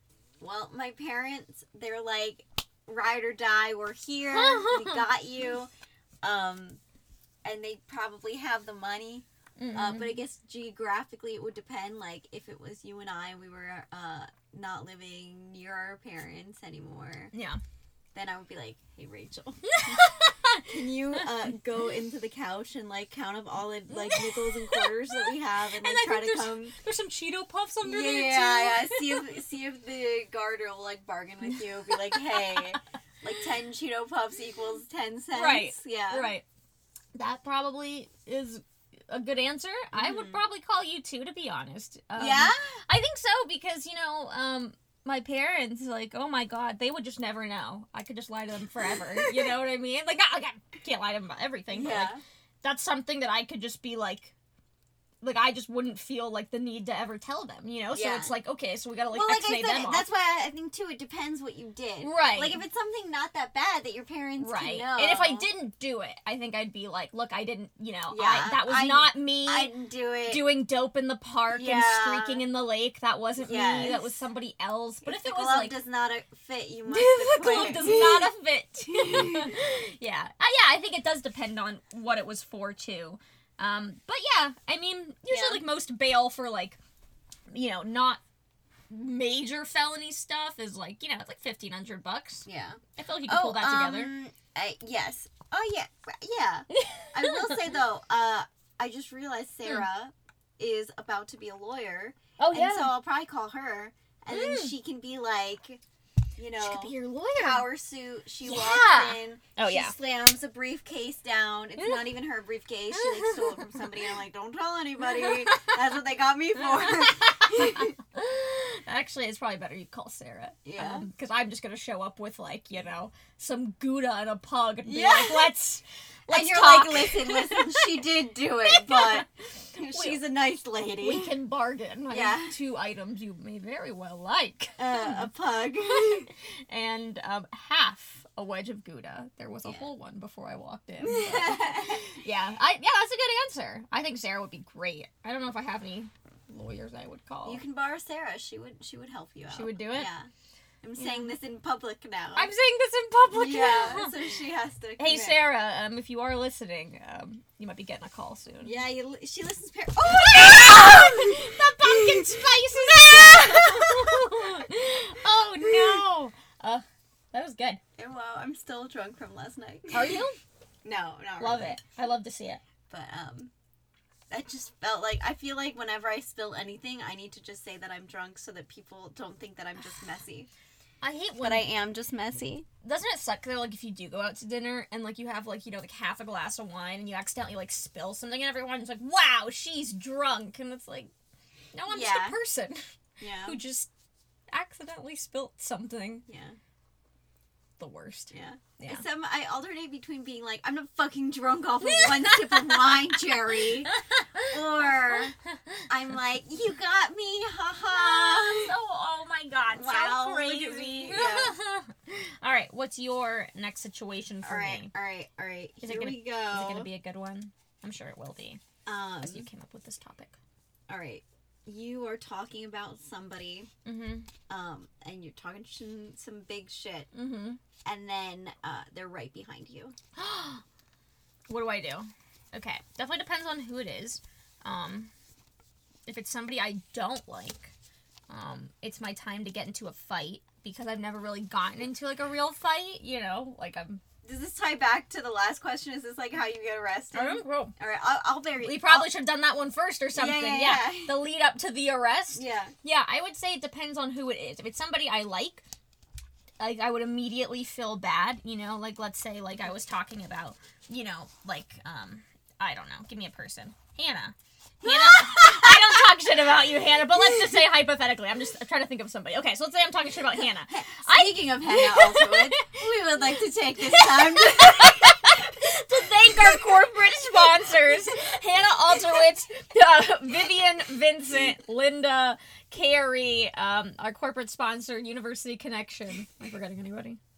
well, my parents, they're like, ride or die. We're here. we got you. Um, and they probably have the money. Uh, Mm-mm. but I guess geographically, it would depend. Like, if it was you and I, we were uh not living near our parents anymore, yeah. then I would be like, hey Rachel. Can you uh, go into the couch and like count up all the like nickels and quarters that we have, and, And like I try think to there's- come There's some Cheeto puffs under yeah, there too. yeah, yeah. See if see if the gardener will like bargain with you. Be like, hey, like ten Cheeto puffs equals ten cents. Right, Yeah. Right. That probably is a good answer. I Mhm. would probably call you too, to be honest. Um, yeah. I think so because you know, um, my parents like, oh my god, they would just never know. I could just lie to them forever. you know what I mean? Like, not, like I can't lie to them about everything, but Yeah. like, that's something that I could just be like. Like I just wouldn't feel like the need to ever tell them, you know. Yeah. So it's like okay, so we gotta like well, like I exnate said, them that's off, why I- I think too. It depends what you did. right? Like if it's something not that bad that your parents right. can know. And if I didn't do it, I think I'd be like, look, I didn't, you know, Yeah, I, that was I- not me. I didn't do it. doing dope in the park Yeah. and streaking in the lake. That wasn't me. Yes. That was somebody else. But if, the it was glove like does not uh, fit, you must. the glove acquit. does not fit. yeah, uh, yeah. I think it does depend on what it was for too. Um, but yeah, I mean, usually Yeah. like most bail for like, you know, not major felony stuff is like you know it's like fifteen hundred bucks. yeah. I feel like you can pull that together. Um, I- yes. Oh yeah, r- yeah. I will say though, uh, I just realized Sarah is about to be a lawyer, Hmm. Oh Hmm. and so I'll probably call her, and then she can be like, you know, she could be your lawyer. power suit. She walks Yeah. in. Oh, she yeah. slams a briefcase down. It's not even her briefcase. She like stole it from somebody. And I'm like, don't tell anybody. That's what they got me for. Actually, it's probably better you call Sarah. Yeah. Because I'm just gonna show up with like you know some gouda and a pug and be Yeah. like, let's let's and you're talk. like, listen, listen. She did do it, but she's a nice lady. we can bargain. I Yeah. have two items you may very well like, uh, a pug. and um, half a wedge of gouda. There was a Yeah. whole one before I walked in. but- yeah, I yeah, that's a good answer. I think Sarah would be great. I don't know if I have any lawyers I would call. you can borrow Sarah. She would. She would help you out. She would do it? Yeah. I'm saying this in public now. I'm saying this in public. yeah. so she has to. Hey commit. Sarah, um, if you are listening, um, you might be getting a call soon. Yeah, you, li- she listens. Par- oh the pumpkin spices. oh no! Uh, that was good. my God! Wow, I'm still drunk from last night. Are you? No, not love really. it. I love to see it. But um, that just felt like I feel like whenever I spill anything, I need to just say that I'm drunk so that people don't think that I'm just messy. I hate when But I am just messy. doesn't it suck though? Like if you do go out to dinner and like you have like you know like half a glass of wine and you accidentally like spill something and everyone's like, "Wow, she's drunk," and it's like, "No, I'm Yeah. just a person Yeah. who just accidentally spilt something." Yeah. The worst. Yeah. Yeah. Some I alternate between being like, I'm not fucking drunk off of one sip of wine, Jerry. Or I'm like, you got me, haha. oh, oh my god, Wow, so look crazy. at me. Yeah. all right, what's your next situation for All right, me? all right, all right. Is it Here gonna- we go. Is it going to be a good one? I'm sure it will be, um, because you came up with this topic. all right. You are talking about somebody, Mm-hmm. um, and you're talking some, some big shit, Mm-hmm. and then uh, they're right behind you. what do I do? Okay, definitely depends on who it is. Um, if it's somebody I don't like, um, it's my time to get into a fight because I've never really gotten into like a real fight. You know, like I'm. Does this tie back to the last question? Is this like how you get arrested? I don't know. All right, I'll, I'll bury. We I'll- probably should have done that one first or something. Yeah, yeah, yeah. the lead up to the arrest. yeah. Yeah, I would say it depends on who it is. If it's somebody I like, like I would immediately feel bad, you know, like let's say like I was talking about, you know, like um I don't know, give me a person. Hannah. Hannah I don't talk shit about you, Hannah, but let's just say hypothetically. I'm just trying to think of somebody. Okay, so let's say I'm talking shit about Hannah. Speaking of Hannah Elswood, we would like to take this time to to thank our corporate sponsors Hannah Alterwitz, uh, Vivian Vincent, Linda, Carrie, um, our corporate sponsor, University Connection. Am I forgetting anybody?